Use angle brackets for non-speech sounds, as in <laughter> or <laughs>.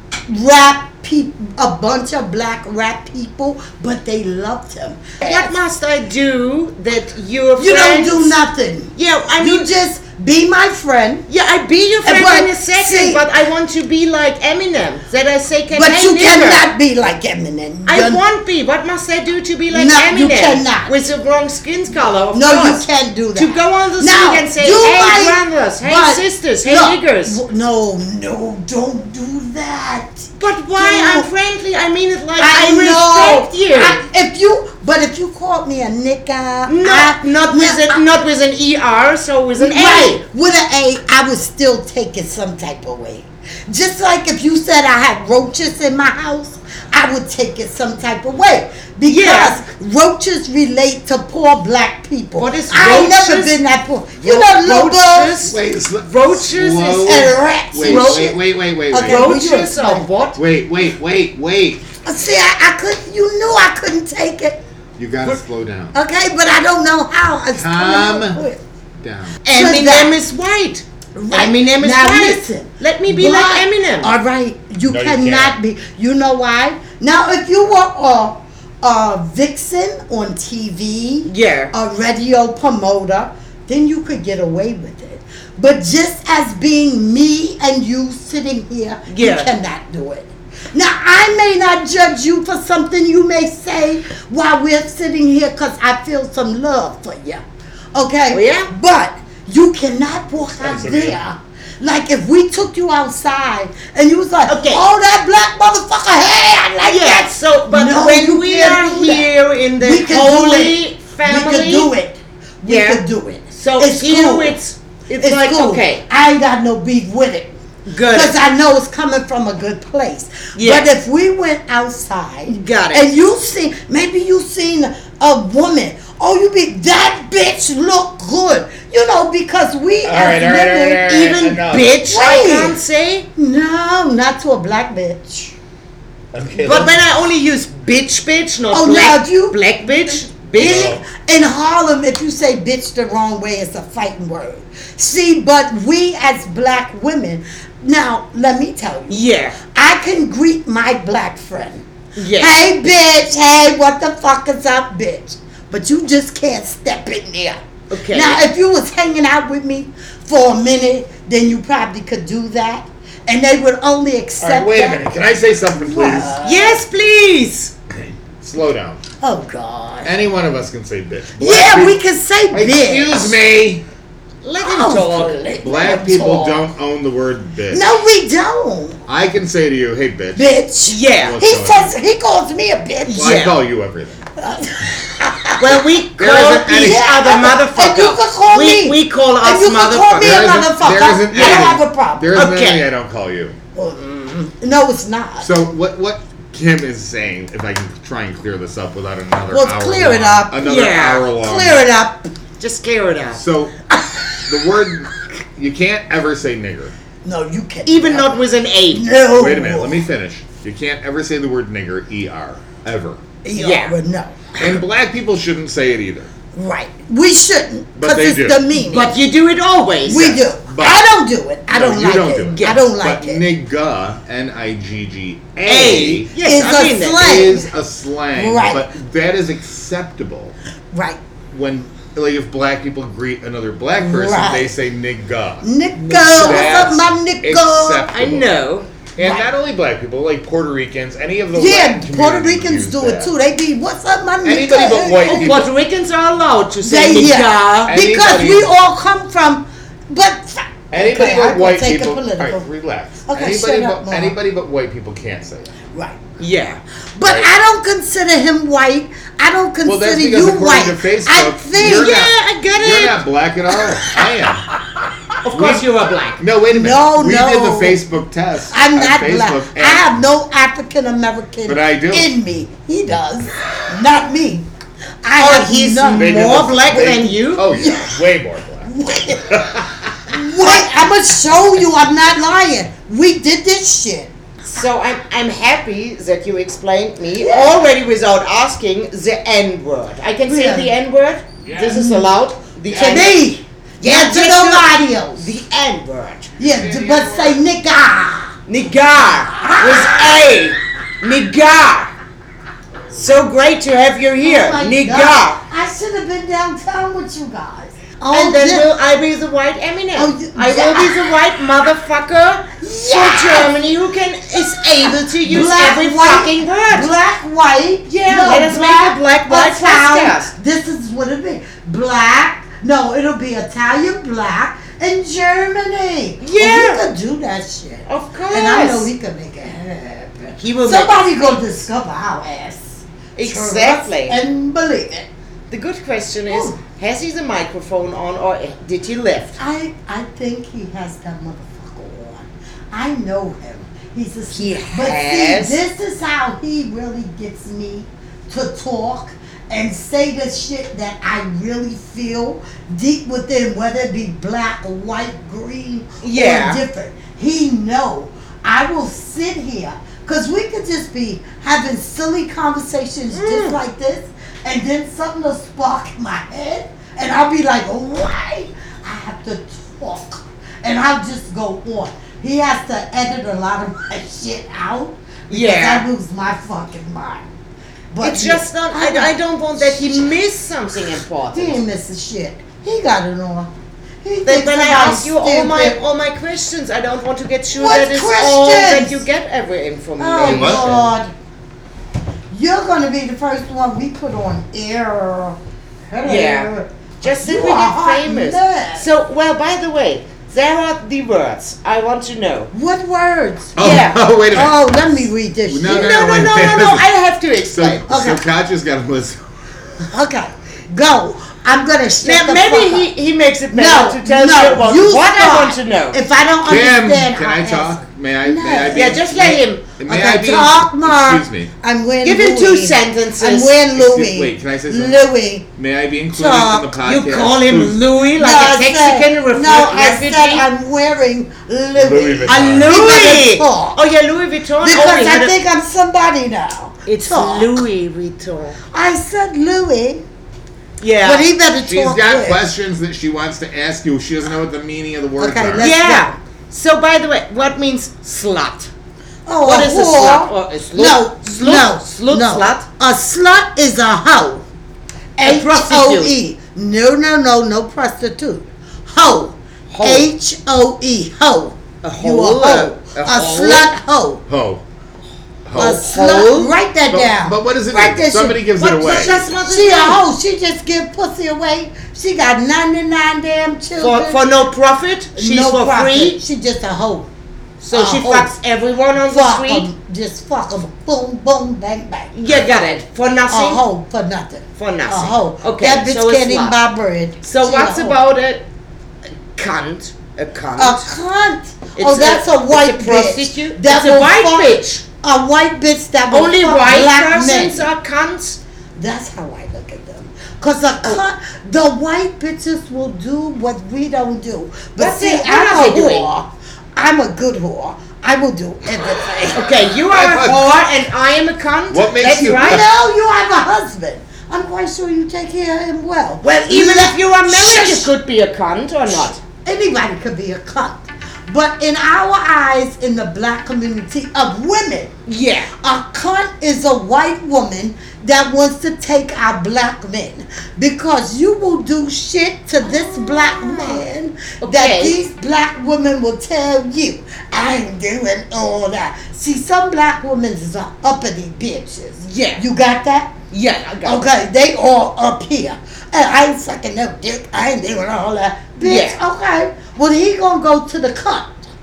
rap peop a bunch of black rap people, but they loved him. What must I do that your You don't friends... do nothing. Yeah, I mean... You just be my friend, yeah, I be your friend But in a second, see- but I want to be like Eminem. That I say can but I you never? cannot be like Eminem. I You're- won't be. What must I do to be like No, Eminem? you cannot. With the wrong skin color, of No, course. you can't do that. To go on the street Now, and say, you "Hey, might- brothers, hey, but sisters, hey, look, niggers." w- No, no, don't do that. But why? No. I'm friendly. I mean it like I, I, know. respect you. I- if you, but if you called me a nigga, not, I- not with no, an not with an er, so with an right, a. with an A, I would still take it some type of way. Just like if you said I had roaches in my house, I would take it some type of way because Yeah. roaches relate to poor black people. What is I never roaches? been that poor. you know, little roaches? bugs Wait, it's Roaches is- and rats. Wait, and wait, shit. wait, wait, wait, Okay. wait. Roaches Right. or what? Wait, wait, wait, wait. Uh, See, I, I could. You knew I couldn't take it. You gotta slow down. Okay, but I don't know how. It's coming out Tom. quick. Down. Eminem that- is white. Right. Eminem is Now white. listen. Let me be But- like Eminem. All right, you No, you cannot can't. be. You know why? Now, if you were a, a vixen on TV, Yeah. a radio promoter, then you could get away with it. But just as being me and you sitting here, you Yeah. cannot do it. Now, I may not judge you for something you may say while we're sitting here because I feel some love for you. Okay? Oh, yeah? But you cannot walk out there. Like if we took you outside and you was like, Okay. oh, that black motherfucker, hey, I like yeah. that. So, but No, you when we are can't do that. here in the We can do holy it. family, We could do it. We Yeah. could do it. So it's here cool. it's it's, like cool. okay, I ain't got no beef with it. good. Because I know it's coming from a good place. Yeah. But if we went outside Got it. and you seen maybe you seen a woman, oh you be that bitch look good. You know, because we All as right, all right, all women- right, all right. Even enough. bitch, I Wait. can't say. No, not to a black bitch. Okay. But when I only use bitch, bitch, not Oh, black, now you- black bitch, In, bitch. in Harlem, if you say bitch the wrong way, it's a fighting word. See, but we as black women, now let me tell you, Yeah, I can greet my black friend. yeah. Hey, bitch, hey, what the fuck is up, bitch? But you just can't step in there. Okay. Now, if you was hanging out with me for a minute, then you probably could do that. And they would only All right, accept wait a that. minute. Can I say something, please? Wow. yes, please. Slow down. Oh, God. Any one of us can say bitch. yeah, we can say bitch. Excuse me. Let him Oh, talk. let Black them people talk. don't own the word bitch. No, we don't, I can say to you, hey, bitch. bitch. Yeah. He says he calls me a bitch. Well, I Yeah. call you everything. Well, we There call isn't any- each other Yeah, motherfucker. and you can call we, me. We And call us you can call me motherfucker. a There isn't- motherfucker. there isn't I don't any- have a problem. There isn't Okay. anything I don't call you. No, it's not. So what what Kim is saying, if I can try and clear this up without another Well, hour clear it long- up. Another Yeah, hour long. Clear it up. Just clear it out. So the word you can't ever say nigger. No, you can't. Even not with an A. No. Wait a minute, let me finish. You can't ever say the word nigger E R. Ever. Yeah, Yeah. but no. And black people shouldn't say it either. Right. We shouldn't. Because But they it's do. demeaning. But you do it always. we do. but- I don't do it. I No, don't you like don't it. do it. I don't like but it. nigga, N I G G A. A Yes, It's I a mean that. slang. is a slang. Right. But that is acceptable right. when like if black people greet another black person, Right. they say nigga. Nicko. What's That's up, my Nicko? acceptable. I know. And Right. not only black people, like Puerto Ricans, any of the Yeah, Latin Puerto communities Ricans use do that. it too. They be, what's up, my Nicko? Anybody but white Oh, people. Puerto Ricans are allowed to say They yeah, nigga. Anybody- because we all come from, but Anybody Okay, I but will white take a people. political. Alright, relax. Okay, anybody, shut up, but, Mama. anybody but white people can't say it. right. Yeah. But Right. I don't consider him white. I don't consider Well, that's because you according white. to Facebook, I think you're Yeah, not- I get You're it. not black at all. I am. Of course, you are black. No, wait a minute. No, we no. did the Facebook test. I'm on not Facebook, black. and- I have no African American But I do. in me. He does, not me. I Oh, have he's none. <laughs> <laughs> They did More the- black they- than you? Oh yeah, way more black. What? I'm gonna show you. I'm not lying. We did this shit. So I'm, I'm happy that you explained me already without asking the N word. I can say Yeah. the N word. Yeah. This is allowed. The To N. me, Yeah, yeah, to just nobody else. The N word. Yeah, d- but say nigga. Nigar with <laughs> A. Nigar. So great to have you here. Oh my Nigar. God. I should have been downtown with you guys. Oh, And then yeah. will I be the white Eminem? Oh, you- I will be the white motherfucker Yes! for Germany who can is able to use Black, every white, fucking word. Black, white. Yeah, no, let us make a black, white Italian. podcast. This is what it be. Black. No, it'll be Italian, black, and Germany. Oh, Yeah. Oh, we could do that shit. Of course. And I know we can make it happen. He will Somebody go discover our ass. make exactly. And Oh. believe it. the good question is, Ooh. has he the microphone on or did he lift? I I think he has that motherfucker on. I know him. He's a He but has? see, this is how he really gets me to talk and say the shit that I really feel deep within, whether it be black, white, green, Yeah. or different. He know. I will sit here because we could just be having silly conversations Mm. just like this, and then something will spark in my head, and I'll be like, why? I have to talk. And I'll just go on. He has to edit a lot of <laughs> my shit out. because Yeah. I lose my fucking mind. But It's just not. I, I don't want that he missed something He important. ain't missing shit. He got it on. He That thinks when I somebody's ask you all my stupid. all my questions, I don't want to get sure What that it's all that questions? you get every Oh information. what? God! You're gonna be the first one we put on air. Yeah. Just You simply are get hot famous. mess. So well, by the way, there are the words I want to know. What words? Oh, Yeah. <laughs> oh, wait a minute. Oh, let me read this. No, shit. No, no, wait, no, no, wait, no! listen. I have to So, explain. so Okay. Katja's got to listen. Okay, go. I'm gonna shut Now the maybe fuck he, up. he makes it No, better to tell no, you about you what I start. want to know. If I don't Kim, understand, can I'll I ask. talk? May I? May I No. be? Yeah, just let him. May okay, I be? talk, Mark. Excuse me. I'm wearing Give him Louis. two I'm sentences. wearing Excuse- Louis. wait, can I say something? Louis. May I be included in Talk. the podcast? you call him Who's- Louis like no, a I Mexican said, refu- no, I refugee? said I'm wearing Louis. Louis Vuitton. A Louis Louis! Vuitton. Oh yeah, Louis Vuitton. oh, Because we had I a- think I'm somebody now. it's Talk. Louis Vuitton. I said Louis, Yeah. but he better She's talk got quick. questions that she wants to ask you. She doesn't know what the meaning of the words Okay, are. let's- yeah. So by the way, what means slut? Oh, What a is a slut whore. or a slut? No, Slut? no, Slut, no. slut? A slut is a hoe. A H O prostitute. E. No, no, no, no prostitute. Hoe. Hoe. H O E. Hoe. A You a hoe, hoe. a- a A hoe. slut hoe. Ho. Ho. A hoe? slut. Write that But- down. but what does it Write mean? that shit. Somebody gives it What- away. but that's what she a hoe. She just give pussy away. She got ninety nine damn For, children. for no profit, she's no for profit. free, She just a hoe. so she A hoe. fucks everyone on the Fuck street. 'em. Just fuck 'em. Boom, boom, bang, bang. You got it for A nothing. hoe for nothing. For A nothing. hoe. Okay. That bitch so it's can't even not. buy bread. So She what's a hoe. about a cunt? A a cunt. cunt? It's Uh, oh, that's a, white it's bitch. a That prostitute. That's a will white fuck- bitch. A white bitch that will Only fuck white black persons men. are cunts. That's how I look at them. Cause a Oh. cunt, the white bitches will do what we don't do. But What see, they- what are I'm a they doing? whore. I'm a good whore. I will do everything. Okay, you I are a thought- whore and I am a cunt. What makes That's <laughs> you- I <laughs> right. know you have a husband. I'm quite sure you take care of him well. Well, even if you are married, you Shush. could be a cunt or not. anybody could be a cunt. But in our eyes, in the black community of women, Yeah. a cunt is a white woman that wants to take our black men because you will do shit to this black man that Ah, Okay. these black women will tell you I ain't doing all that. See, some black women is a uppity bitches. Yeah. you got that? Yeah, I got Okay, they all up here. And I ain't sucking no dick. I ain't doing all that. Bitch, Yeah. okay. Well, he gonna go to the cunt,